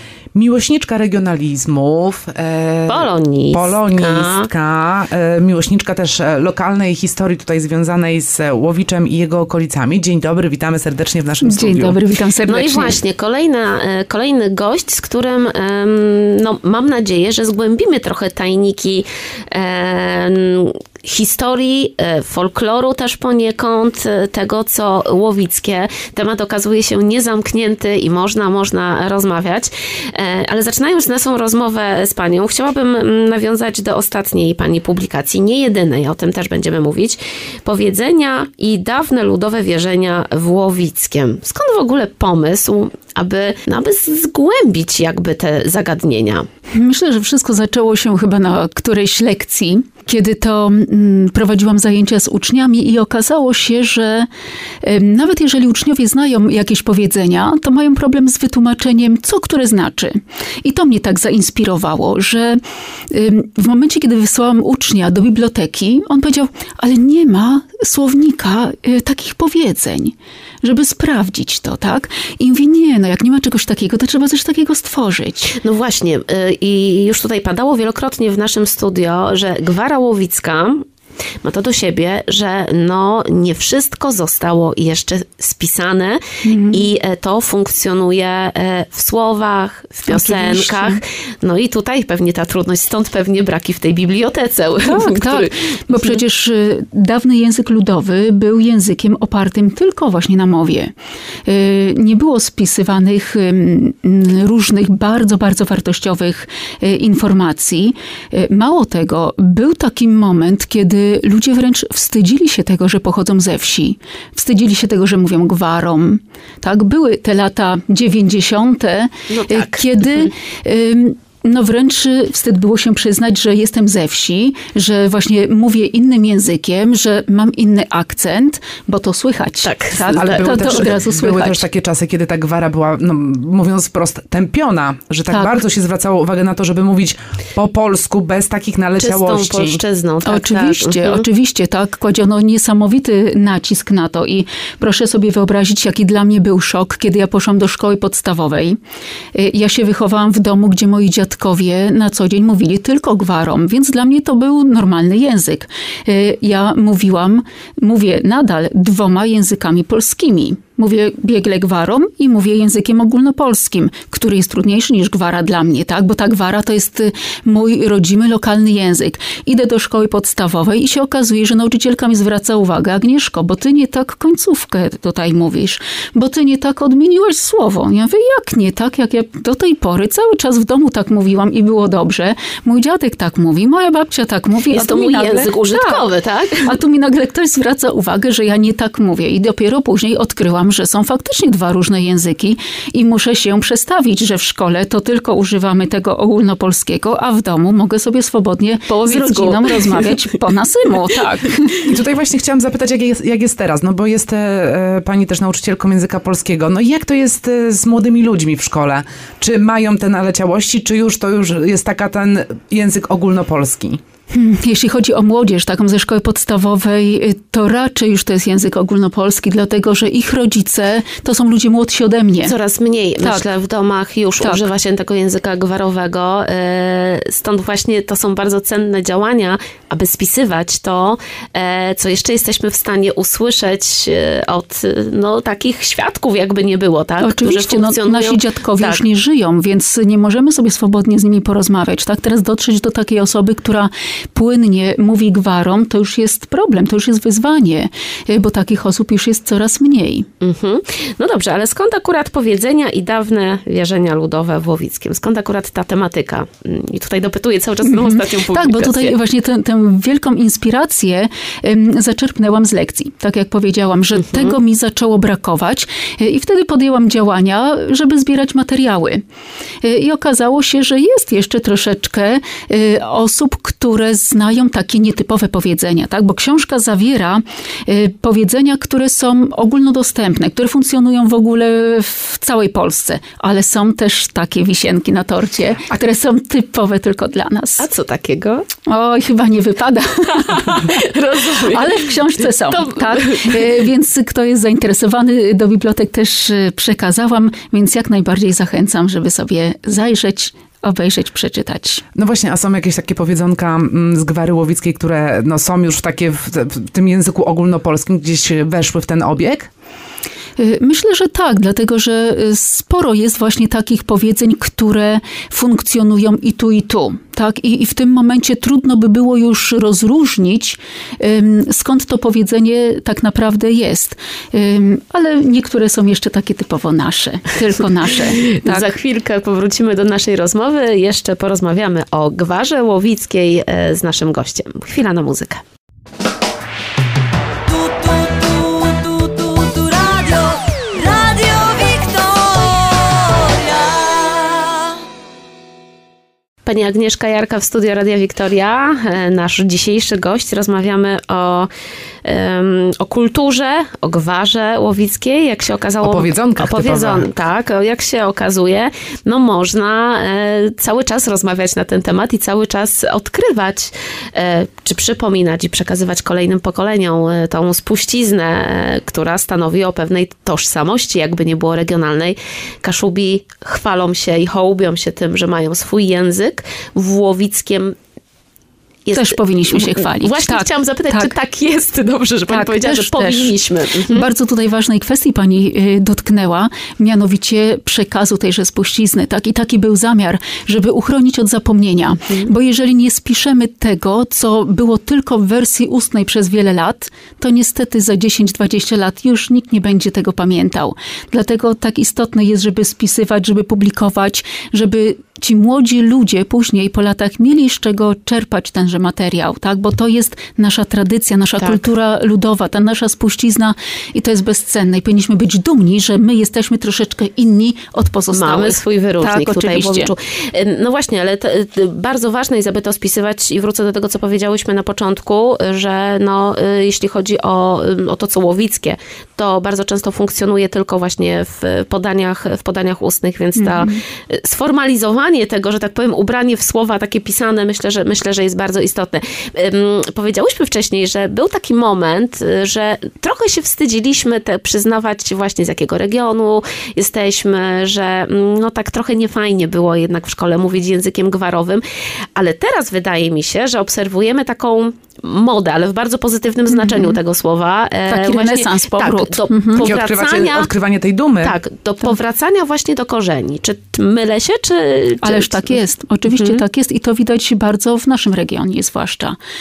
Miłośniczka regionalizmów. E, Polonistka. Polonistka. E, miłośniczka też e, lokalnej historii tutaj związanej z Łowiczem i jego okolicami. Dzień dobry, witamy serdecznie w naszym Dzień studiu. dobry, witam serdecznie. No i właśnie, kolejna, e, kolejny gość, z którym em, no, mam nadzieję, że zgłębimy trochę tajniki em, historii, e, folkloru też poniekąd, e, tego co łowickie. Temat okazuje się niezamknięty i można, można rozmawiać. E, Ale zaczynając naszą rozmowę z panią, chciałabym mm, nawiązać do ostatniej pani publikacji, nie jedynej, o tym też będziemy mówić. Powiedzenia i dawne ludowe wierzenia w Łowickiem. Skąd w ogóle pomysł, aby, no, aby zgłębić jakby te zagadnienia? Myślę, że wszystko zaczęło się chyba na którejś lekcji, kiedy to prowadziłam zajęcia z uczniami i okazało się, że nawet jeżeli uczniowie znają jakieś powiedzenia, to mają problem z wytłumaczeniem, co które znaczy. I to mnie tak zainspirowało, że w momencie, kiedy wysłałam ucznia do biblioteki, on powiedział, ale nie ma słownika e, takich powiedzeń, żeby sprawdzić to, tak? I mówię, nie, no jak nie ma czegoś takiego, to trzeba coś takiego stworzyć. No właśnie, y, i już tutaj padało wielokrotnie w naszym studio, że Gwara Łowicka ma to do siebie, że no nie wszystko zostało jeszcze spisane i e, to funkcjonuje e, w słowach, w piosenkach. Oczywiście. No i tutaj pewnie ta trudność, stąd pewnie braki w tej bibliotece. Tak, tak. Bo przecież y, dawny język ludowy był językiem opartym tylko właśnie na mowie. Y, Nie było spisywanych różnych bardzo, bardzo wartościowych y, informacji. Mało tego, był taki moment, kiedy ludzie wręcz wstydzili się tego, że pochodzą ze wsi. Wstydzili się tego, że mówią gwarom. Tak, były te lata 90., No y, tak. kiedy no wręcz y, wstyd było się przyznać, że jestem ze wsi, że właśnie mówię innym językiem, że mam inny akcent, bo to słychać. Tak, Ale to, były, to też, od razu były słychać. też takie czasy, kiedy ta gwara była, no, mówiąc wprost, tępiona, że tak, Tak. bardzo się zwracało uwagę na to, żeby mówić po polsku, bez takich Czystą naleciałości. polszczyzną. Tak, oczywiście, tak. Mhm. oczywiście, tak. Kładziono niesamowity nacisk na to i proszę sobie wyobrazić, jaki dla mnie był szok, kiedy ja poszłam do szkoły podstawowej. Y, Ja się wychowałam w domu, gdzie moi dziadkowie na co dzień mówili tylko gwarą, więc dla mnie to był normalny język. Y, Ja mówiłam, mówię nadal dwoma językami polskimi. Mówię biegle gwarą i mówię językiem ogólnopolskim, który jest trudniejszy niż gwara dla mnie, tak? Bo ta gwara to jest y, mój rodzimy, lokalny język. Idę do szkoły podstawowej i się okazuje, że nauczycielka mi zwraca uwagę, Agnieszko, bo ty nie tak końcówkę tutaj mówisz, bo ty nie tak odmieniłaś słowo. Ja mówię, jak nie tak, jak ja do tej pory cały czas w domu tak mówiłam i było dobrze. Mój dziadek tak mówi, moja babcia tak mówi. Jest a to mój nagle- język użytkowy, tak? a tu mi nagle ktoś zwraca uwagę, że ja nie tak mówię. I dopiero później odkryłam, że są faktycznie dwa różne języki i muszę się przestawić, że w szkole to tylko używamy tego ogólnopolskiego, a w domu mogę sobie swobodnie z łowicku. rodziną rozmawiać po nasymu. Tak. I tutaj właśnie chciałam zapytać, jak jest, jak jest teraz, no bo jest e, pani też nauczycielką języka polskiego. No i jak to jest e, z młodymi ludźmi w szkole? Czy mają te naleciałości, czy już to już jest taka ten język ogólnopolski? Hmm, Jeśli chodzi o młodzież, taką ze szkoły podstawowej, y, to raczej już to jest język ogólnopolski, dlatego że ich rodzice to są ludzie młodsi ode mnie. Coraz mniej, Tak. myślę, w domach już Tak. używa się tego języka gwarowego. e, Stąd właśnie to są bardzo cenne działania, aby spisywać to, e, co jeszcze jesteśmy w stanie usłyszeć od no, takich świadków, jakby nie było, tak? Oczywiście, no, funkcjonują- nasi dziadkowie tak. już nie żyją, więc nie możemy sobie swobodnie z nimi porozmawiać. Tak, teraz dotrzeć do takiej osoby, która płynnie mówi gwarą, to już jest problem, to już jest wyzwanie, y, bo takich osób już jest coraz mniej. Mhm. No dobrze, ale skąd akurat powiedzenia i dawne wierzenia ludowe w Łowickiem? Skąd akurat ta tematyka? Mm, I tutaj dopytuję cały czas tą ostatnią publikację. Tak, bo tutaj właśnie tę, tę wielką inspirację zaczerpnęłam z lekcji. Tak jak powiedziałam, że tego mi zaczęło brakować y, i wtedy podjęłam działania, żeby zbierać materiały. Y, I okazało się, że jest jeszcze troszeczkę osób, które które znają takie nietypowe powiedzenia, tak? Bo książka zawiera y, powiedzenia, które są ogólnodostępne, które funkcjonują w ogóle w całej Polsce, ale są też takie wisienki na torcie, które są typowe tylko dla nas. A co takiego? Oj, chyba nie wypada. Rozumiem. Ale w książce są, To- tak? E, Więc kto jest zainteresowany, do bibliotek też e, przekazałam, więc jak najbardziej zachęcam, żeby sobie zajrzeć, obejrzeć, przeczytać. No właśnie, a są jakieś takie powiedzonka mm, z Gwary Łowickiej, które no, są już takie w, w tym języku ogólnopolskim, gdzieś weszły w ten obieg? Y, Myślę, że tak, dlatego że y, sporo jest właśnie takich powiedzeń, które funkcjonują i tu, i tu. Tak? I, I w tym momencie trudno by było już rozróżnić, skąd to powiedzenie tak naprawdę jest. Ale niektóre są jeszcze takie typowo nasze, tylko nasze. Tak? Za chwilkę powrócimy do naszej rozmowy. Jeszcze porozmawiamy o Gwarze Łowickiej e, z naszym gościem. Chwila na muzykę. Pani Agnieszka Jarka w studio Radia Wiktoria, e, nasz dzisiejszy gość. Rozmawiamy o, em, o kulturze, o gwarze łowickiej, jak się okazało. O powiedzonkach o powiedzon- typowe. Tak, jak się okazuje, no można e, cały czas rozmawiać na ten temat i cały czas odkrywać, e, czy przypominać i przekazywać kolejnym pokoleniom e, tą spuściznę, e, która stanowi o pewnej tożsamości, jakby nie było regionalnej. Kaszubi chwalą się i hołubią się tym, że mają swój język. W Łowickiem jest... Też powinniśmy się chwalić. Właśnie Tak, chciałam zapytać, tak. czy tak jest? Dobrze, że pani Tak, powiedziała, też, że powinniśmy. Mhm. Bardzo tutaj ważnej kwestii pani y, dotknęła, mianowicie przekazu tejże spuścizny. Tak? I taki był zamiar, żeby uchronić od zapomnienia. Bo jeżeli nie spiszemy tego, co było tylko w wersji ustnej przez wiele lat, to niestety za 10-20 lat już nikt nie będzie tego pamiętał. Dlatego tak istotne jest, żeby spisywać, żeby publikować, żeby ci młodzi ludzie później po latach mieli z czego czerpać tenże materiał, tak? Bo to jest nasza tradycja, nasza Tak. kultura ludowa, ta nasza spuścizna i to jest bezcenne. I powinniśmy być dumni, że my jesteśmy troszeczkę inni od pozostałych. Mamy swój wyróżnik tak, tutaj oczywiście. No właśnie, ale to, to bardzo ważne jest, aby to spisywać i wrócę do tego, co powiedziałyśmy na początku, że no, y, jeśli chodzi o, y, o to, co łowickie, to bardzo często funkcjonuje tylko właśnie w podaniach, w podaniach ustnych, więc ta Mhm. y, sformalizowanie tego, że tak powiem, ubranie w słowa takie pisane, myślę, że myślę, że jest bardzo istotne. Ym, Powiedziałyśmy wcześniej, że był taki moment, y, że trochę się wstydziliśmy te przyznawać właśnie z jakiego regionu jesteśmy, że mm, no tak trochę niefajnie było jednak w szkole mówić językiem gwarowym, ale teraz wydaje mi się, że obserwujemy taką modę, ale w bardzo pozytywnym znaczeniu tego słowa. e, Mhm. Taki renesans, powrót. Tak, do Mhm. Odkrywanie, powracania... odkrywanie tej dumy. Tak, do powracania właśnie do korzeni. Czy mylę się, czy... Ależ tak jest, oczywiście Mhm. tak jest i to widać bardzo w naszym regionie zwłaszcza.